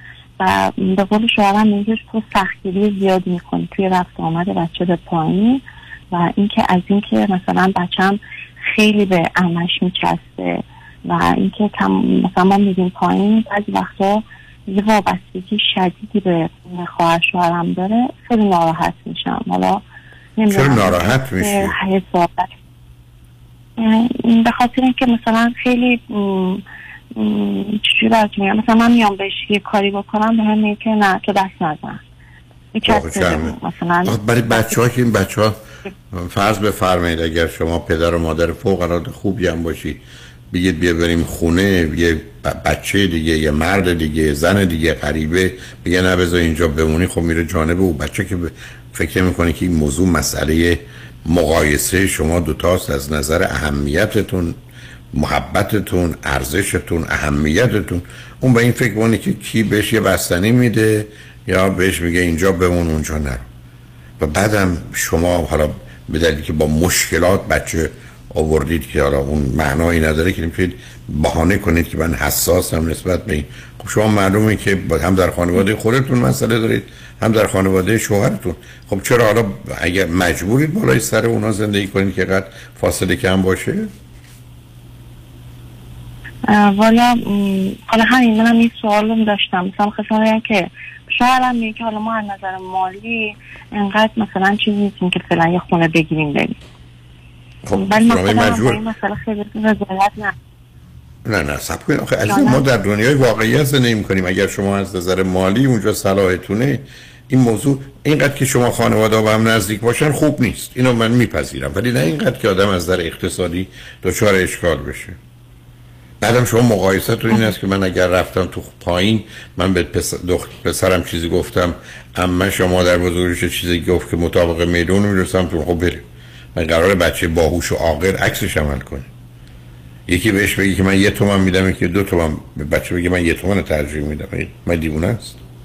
و به قول شوهرم میگه تو سختگیری زیادی می‌کنی توی رفت آمد بچه به پایین و اینکه از اینکه مثلا بچم خیلی به امش میچسته و اینکه کم مثلا ما میریم پایین بعضی وقتا یه وابستگی شدیدی به خواهر شوهرم داره خیلی ناراحت میشم حالا. چرا ناراحت میشی؟ به خاطر اینکه مثلا خیلی چجوری براتون میگم؟ مثلا من میام بهش یه کاری بکنم به هم میگه که نه تو دست نزن؟ مثلا برای بچه ها که این بچه ها فرض بفرمایید اگر شما پدر و مادر فوق العاده خوبی هم باشید بگید بیا بریم خونه یه بچه دیگه یه مرد دیگه زن دیگه غریبه. بگه نه بذار اینجا بمونی خب میره جانب او بچه که فکر می‌کنه که این موضوع مسئله مقایسه شما دوتاست از نظر اهمیتتون محبتتون ارزشتون اهمیتتون؟ اون به این فکر کنه که کی بهش یه بستنی میده یا بهش میگه اینجا بمون اونجا نرو؟ و بعدم شما حالا به که با مشکلات بچه آوردید که حالا اون معنایی نداره که نمی‌تونید بهانه کنید که من حساسم نسبت به این. خب شما معلومه که هم در خانواده خودتون مسئله دارید هم در خانواده شوهرتون. خب چرا حالا اگر مجبورید بالای سر اونا زندگی کنید که قد فاصله کم باشه؟ والا حالا همین منم این سوال رو داشتم. مثلا خواستم که شوهرم میگه که حالا ما از نظر مالی انقدر مثلا چیزی نیستیم که فعلا یه خونه بگیریم بریم. خب ولی مثلا مسئله خیلی رضایت نه نه نه سب کنید. آخه عزیز نه. ما در دنیای واقعیت زندگی می‌کنیم. اگر شما از نظر مالی اونجا صلاحتونه این موضوع اینقدر که شما خانواده با هم نزدیک باشن خوب نیست. اینو من میپذیرم. ولی نه اینقدر که آدم از نظر اقتصادی دچار اشکال بشه. بعدم شما مقایسه تو این است که من اگر رفتم تو پایین من به پس- دخت پسرم چیزی گفتم اما شما در بزرگش چیزی گفت که مطابق میدون می‌رسم تو خب بره من قرار بچه باهوش و عاقل عکسش عمل کنه یکی بهش بگی که من یه تومن میدم که دو تومن. به بچه بگی من یه تومن ترجیح میدم. من دیوونه است.